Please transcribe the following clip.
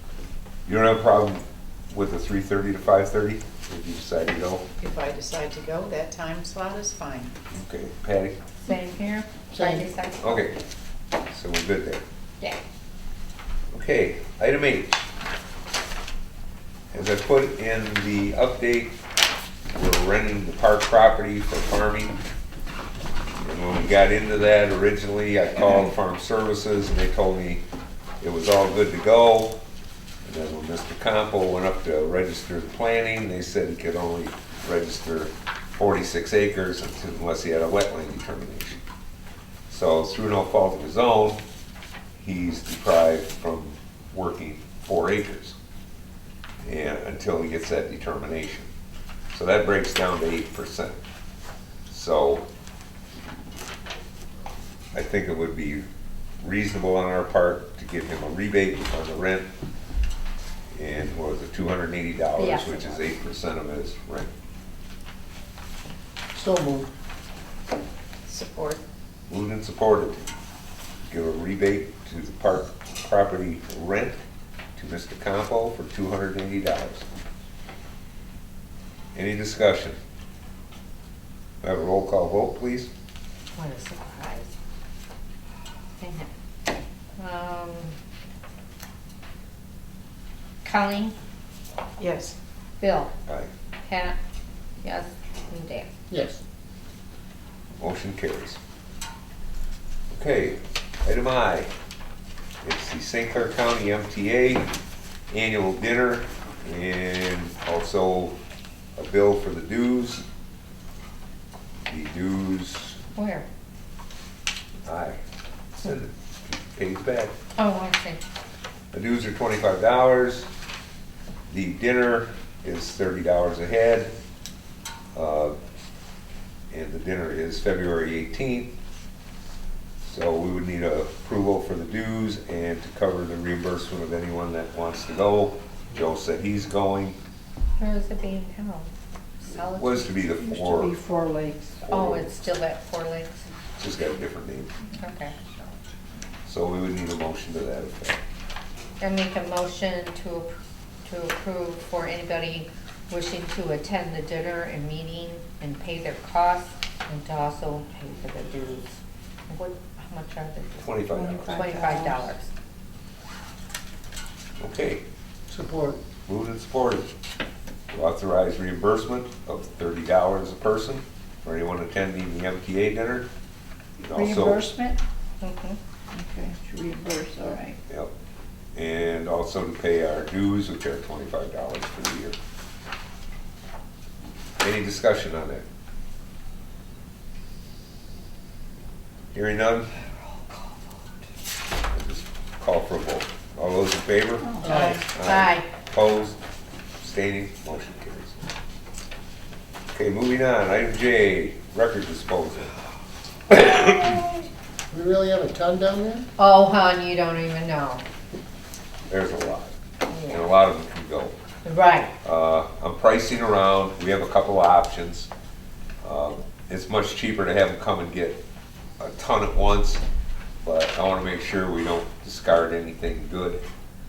You don't have a problem with the three thirty to five thirty, if you decide to go? If I decide to go, that time slot is fine. Okay, Patty? Same here. Same. Like I said. Okay, so we're good there. Yeah. Okay, item eight. As I put in the update, we're renting the park property for farming. And when we got into that originally, I called Farm Services and they told me it was all good to go. And then when Mr. Compo went up to register the planning, they said he could only register forty-six acres unless he had a wetland determination. So through no fault of his own, he's deprived from working four acres and, until he gets that determination. So that breaks down to eight percent. So I think it would be reasonable on our part to give him a rebate on the rent. And what was it, two hundred and eighty dollars, Yes, it which is was. eight percent of his rent. So moved. Support. Moved and supported. Give a rebate to the park property rent to Mr. Campo for two hundred and eighty dollars. Any discussion? May I Have a roll call vote, please? What a surprise. Dang it. Um, Colleen, Yes. Bill, Aye. Pat, yes, and Dan. Yes. Motion carries. Okay, item I. It's the St. Clair County MTA Annual Dinner and also a bill for the dues. The dues Where? Aye. Send it. Pays back. Oh, I see. The dues are twenty-five dollars. The dinner is thirty dollars a head. Uh, And the dinner is February eighteenth. So we would need a approval for the dues and to cover the reimbursement of anyone that wants to go. Joe said he's going. Where is it being held? Solid- Was to be the Used to be four. Four Lakes. Oh, it's still at Four Lakes? Just got a different name. Okay. So we would need a motion to that effect. I make a motion to, ap- to approve for anybody wishing to attend the dinner and meeting and pay their costs and to also pay for the dues. What, how much are the dues? Twenty-five dollars. Twenty-five dollars. Okay. Support. Moved and supported to authorize reimbursement of thirty dollars a person for anyone attending the MTA dinner. And also- Reimbursement? Mhm. Okay, it's reimbursed, all right. Yep. And also to pay our dues, which are twenty-five dollars per year. Any discussion on that? Hearing none? I'll Just Call for a vote. All those in favor? Aye. Aye. Um, Opposed, abstaining, motion carries. Okay, moving on, item J, record disposal. We really have a ton down there? Oh, hon, you don't even know. There's a lot, and a Yeah. lot of them can go. Right, Uh, I'm pricing around, we have a couple of options. Um, It's much cheaper to have them come and get a ton at once, but I wanna make sure we don't discard anything good.